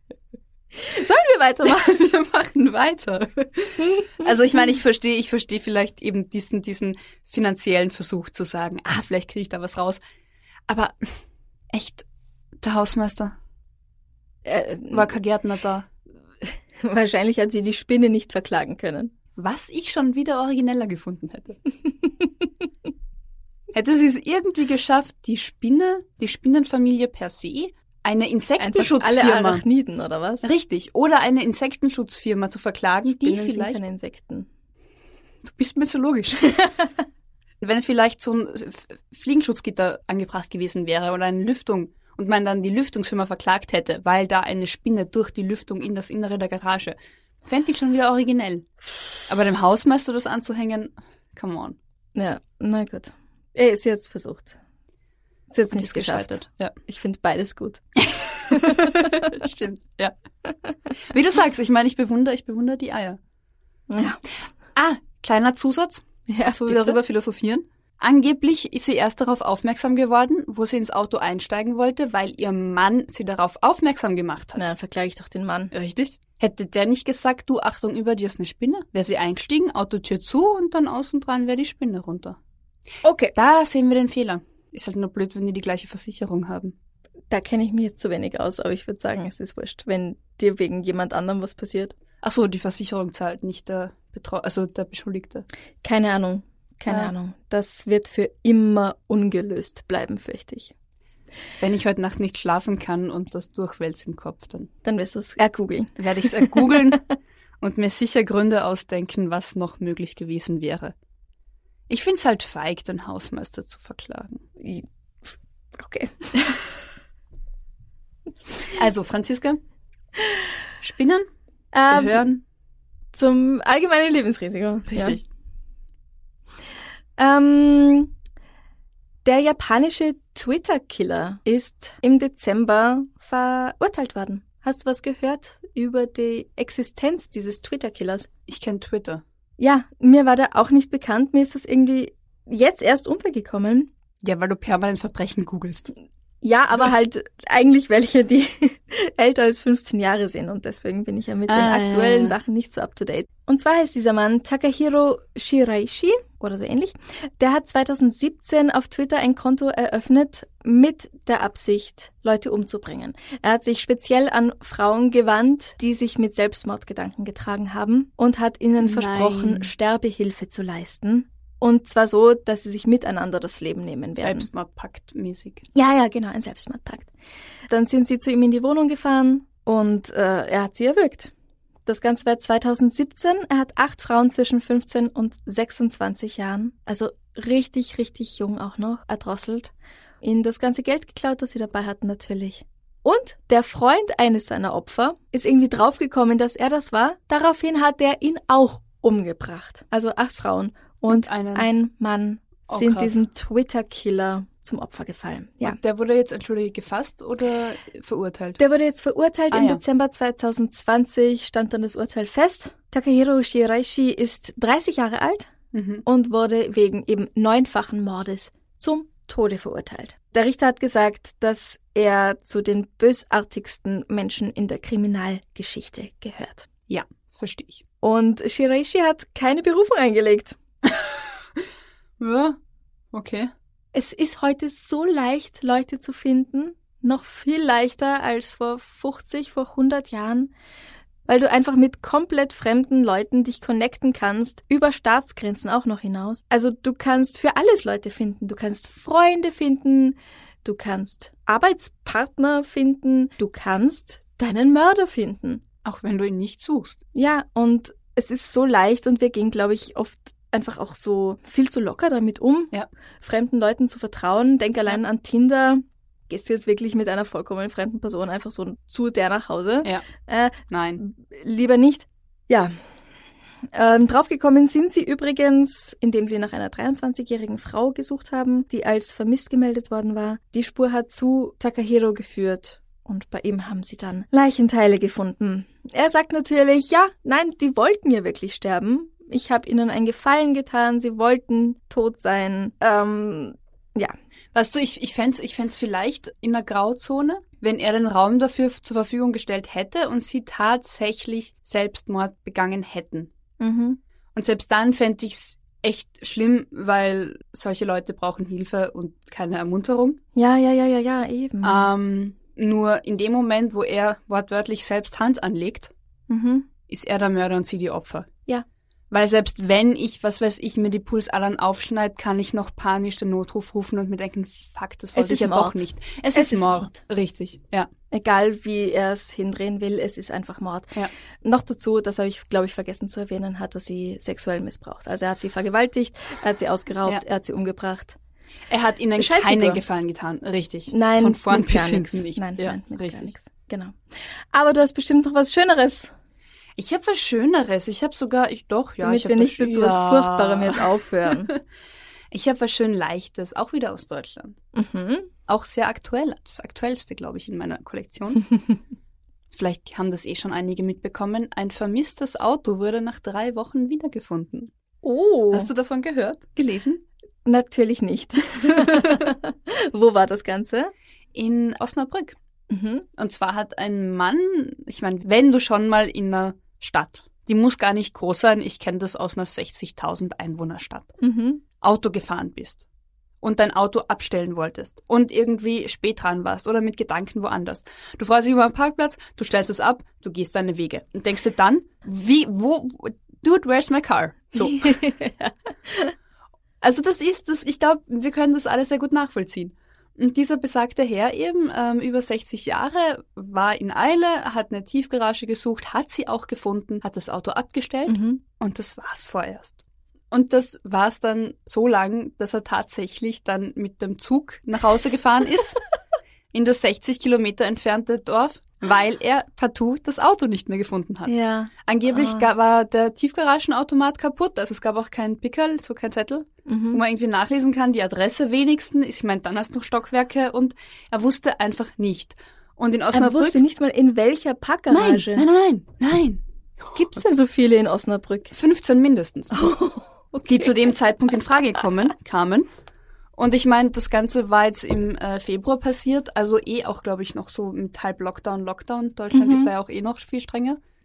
Sollen wir weitermachen? Wir machen weiter. Also ich meine, ich verstehe, ich verstehe vielleicht eben diesen, diesen finanziellen Versuch zu sagen, ah, vielleicht kriege ich da was raus. Aber echt, der Hausmeister Äh, war kein Gärtner da. wahrscheinlich hat sie die Spinne nicht verklagen können. Was ich schon wieder origineller gefunden hätte. hätte sie es irgendwie geschafft, die Spinne, die Spinnenfamilie per se, eine Einfach alle Insektenschutzfirma, Arachniden, oder was? richtig, oder eine Insektenschutzfirma zu verklagen, die Spinnen sind vielleicht keine Insekten. Du bist mir zu logisch. Wenn vielleicht so ein Fliegenschutzgitter angebracht gewesen wäre oder eine Lüftung und man dann die Lüftungsfirma verklagt hätte, weil da eine Spinne durch die Lüftung in das Innere der Garage, fände ich schon wieder originell. Aber dem Hausmeister das anzuhängen, come on. Ja, na gut. Er ist jetzt versucht. Ist jetzt Und nicht gescheitert. Ja, Ich finde beides gut. stimmt. Ja. Wie du sagst, ich meine, ich bewundere, ich bewundere die Eier. Ja. Ah, kleiner Zusatz. Ja, so wir darüber philosophieren. Angeblich ist sie erst darauf aufmerksam geworden, wo sie ins Auto einsteigen wollte, weil ihr Mann sie darauf aufmerksam gemacht hat. Na, dann verklage ich doch den Mann. Richtig? Hätte der nicht gesagt, du, Achtung, über dir ist eine Spinne, wäre sie eingestiegen, Autotür zu und dann außen dran wäre die Spinne runter. Okay. Da sehen wir den Fehler. Ist halt nur blöd, wenn die die gleiche Versicherung haben. Da kenne ich mich jetzt zu wenig aus, aber ich würde sagen, es ist wurscht, wenn dir wegen jemand anderem was passiert. Ach so, die Versicherung zahlt, nicht der Betrau also der Beschuldigte. Keine Ahnung. Keine Ah. Ahnung. Das wird für immer ungelöst bleiben, fürchte ich. Wenn ich heute Nacht nicht schlafen kann und das durchwälzt im Kopf, dann Dann wirst du es ergoogeln. werde ich es ergoogeln und mir sicher Gründe ausdenken, was noch möglich gewesen wäre. Ich find's halt feig, den Hausmeister zu verklagen. Okay. Also, Franziska, Spinnen, Ähm, Behörden, zum allgemeinen Lebensrisiko. richtig. Ja. Ähm, der japanische Twitter-Killer ist im Dezember verurteilt worden. Hast du was gehört über die Existenz dieses Twitter-Killers? Ich kenne Twitter. Ja, mir war der auch nicht bekannt. Mir ist das irgendwie jetzt erst untergekommen. Ja, weil du permanent Verbrechen googelst. Ja, aber halt eigentlich welche, die älter als 15 Jahre sind und deswegen bin ich ja mit den Ah, ja, aktuellen ja. Sachen nicht so up to date. Und zwar heißt dieser Mann Takahiro Shiraishi oder so ähnlich. Der hat 2017 auf Twitter ein Konto eröffnet mit der Absicht, Leute umzubringen. Er hat sich speziell an Frauen gewandt, die sich mit Selbstmordgedanken getragen haben und hat ihnen Nein. versprochen, Sterbehilfe zu leisten. Und zwar so, dass sie sich miteinander das Leben nehmen werden. Selbstmordpakt mäßig. Ja, ja, genau, ein Selbstmordpakt. Dann sind sie zu ihm in die Wohnung gefahren und äh, er hat sie erwürgt. Das Ganze war 2017. Er hat acht Frauen zwischen 15 und 26 Jahren, also richtig, richtig jung auch noch, erdrosselt. Ihnen das ganze Geld geklaut, das sie dabei hatten natürlich. Und der Freund eines seiner Opfer ist irgendwie draufgekommen, dass er das war. Daraufhin hat er ihn auch umgebracht. Also acht Frauen. Und ein Mann Oh, sind krass. diesem Twitter-Killer zum Opfer gefallen. Ja. Und der wurde jetzt, entschuldige, gefasst oder verurteilt? Der wurde jetzt verurteilt. Ah, Im ja. Dezember 2020 stand dann das Urteil fest. Takahiro Shiraishi ist 30 Jahre alt Mhm. und wurde wegen eben neunfachen Mordes zum Tode verurteilt. Der Richter hat gesagt, dass er zu den bösartigsten Menschen in der Kriminalgeschichte gehört. Ja, verstehe ich. Und Shiraishi hat keine Berufung eingelegt. Ja, okay. Es ist heute so leicht, Leute zu finden, noch viel leichter als vor 50, vor 100 Jahren, weil du einfach mit komplett fremden Leuten dich connecten kannst, über Staatsgrenzen auch noch hinaus. Also du kannst für alles Leute finden. Du kannst Freunde finden, du kannst Arbeitspartner finden, du kannst deinen Mörder finden. Auch wenn du ihn nicht suchst. Ja, und es ist so leicht und wir gehen, glaube ich, oft einfach auch so viel zu locker damit um, Ja. fremden Leuten zu vertrauen. Denk allein an Tinder. Gehst du jetzt wirklich mit einer vollkommen fremden Person einfach so zu der nach Hause? Ja. Äh, Nein. lieber nicht. Ja. Ähm, draufgekommen sind sie übrigens, indem sie nach einer 23-jährigen Frau gesucht haben, die als vermisst gemeldet worden war. Die Spur hat zu Takahiro geführt und bei ihm haben sie dann Leichenteile gefunden. Er sagt natürlich, ja, nein, die wollten ja wirklich sterben. Ich habe ihnen einen Gefallen getan, sie wollten tot sein. Ähm, ja, Weißt du, ich, ich fänd's, ich fänd's vielleicht in der Grauzone, wenn er den Raum dafür zur Verfügung gestellt hätte und sie tatsächlich Selbstmord begangen hätten. mhm. Und selbst dann fände ich's echt schlimm, weil solche Leute brauchen Hilfe und keine Ermunterung. ja, ja, ja, ja, ja, eben. Ähm, nur in dem Moment, wo er wortwörtlich selbst Hand anlegt, mhm. ist er der Mörder und sie die Opfer. Weil selbst wenn ich, was weiß ich, mir die Pulsadern aufschneid, kann ich noch panisch den Notruf rufen und mir denken, fuck, das wollte ich ja Mord. doch nicht. Es, Es ist, ist Mord. Richtig, ja. Egal wie er es hindrehen will, es ist einfach Mord. Ja. Noch dazu, das habe ich, glaube ich, vergessen zu erwähnen, hat er sie sexuell missbraucht. Also er hat sie vergewaltigt, er hat sie ausgeraubt, Ja. er hat sie umgebracht. Er hat ihnen keinen Gefallen getan. Richtig. Nein, Von vorn bis hinten nicht. Nein, ja, nein, richtig. Genau. Aber du hast bestimmt noch was Schöneres, Ich habe was Schöneres. Ich habe sogar, ich doch, ja. damit ich wir nicht mit so was ja. Furchtbarem jetzt aufhören. Ich habe was schön Leichtes, auch wieder aus Deutschland. mhm. Auch sehr aktuell. Das aktuellste, glaube ich, in meiner Kollektion. Vielleicht haben das eh schon einige mitbekommen. Ein vermisstes Auto wurde nach drei Wochen wiedergefunden. Oh, Hast du davon gehört? Gelesen? natürlich nicht. Wo war das Ganze? In Osnabrück. Mhm. Und zwar hat ein Mann, ich meine, wenn du schon mal in einer Stadt, die muss gar nicht groß sein, ich kenne das aus einer 60.000 Einwohnerstadt, Mhm. Auto gefahren bist und dein Auto abstellen wolltest und irgendwie spät dran warst oder mit Gedanken woanders. Du freust dich über einen Parkplatz, du stellst es ab, du gehst deine Wege und denkst dir dann, wie, wo, dude, where's my car? So. Also das ist das, ich glaube, wir können das alles sehr gut nachvollziehen. Und dieser besagte Herr eben, ähm, über 60 Jahre, war in Eile, hat eine Tiefgarage gesucht, hat sie auch gefunden, hat das Auto abgestellt Mhm. und das war's vorerst. Und das war's dann so lang, dass er tatsächlich dann mit dem Zug nach Hause gefahren ist, in das 60 Kilometer entfernte Dorf, weil er partout das Auto nicht mehr gefunden hat. Ja. Angeblich ga- war der Tiefgaragenautomat kaputt, also es gab auch keinen Pickel, so kein Zettel, wo Mhm. man irgendwie nachlesen kann, die Adresse wenigstens. Ich meine, dann hast du noch Stockwerke und er wusste einfach nicht. Und in Er Osnabrück. wusste nicht mal, in welcher nein, Packgarage. nein, nein, nein, nein. Gibt's denn so viele in Osnabrück? 15 mindestens, die zu dem Zeitpunkt in Frage kommen, kamen. Und ich meine, das Ganze war jetzt im äh, Februar passiert, also eh auch, glaube ich, noch so mit halb Lockdown, Lockdown. Deutschland Mhm. ist da ja auch eh noch viel strenger.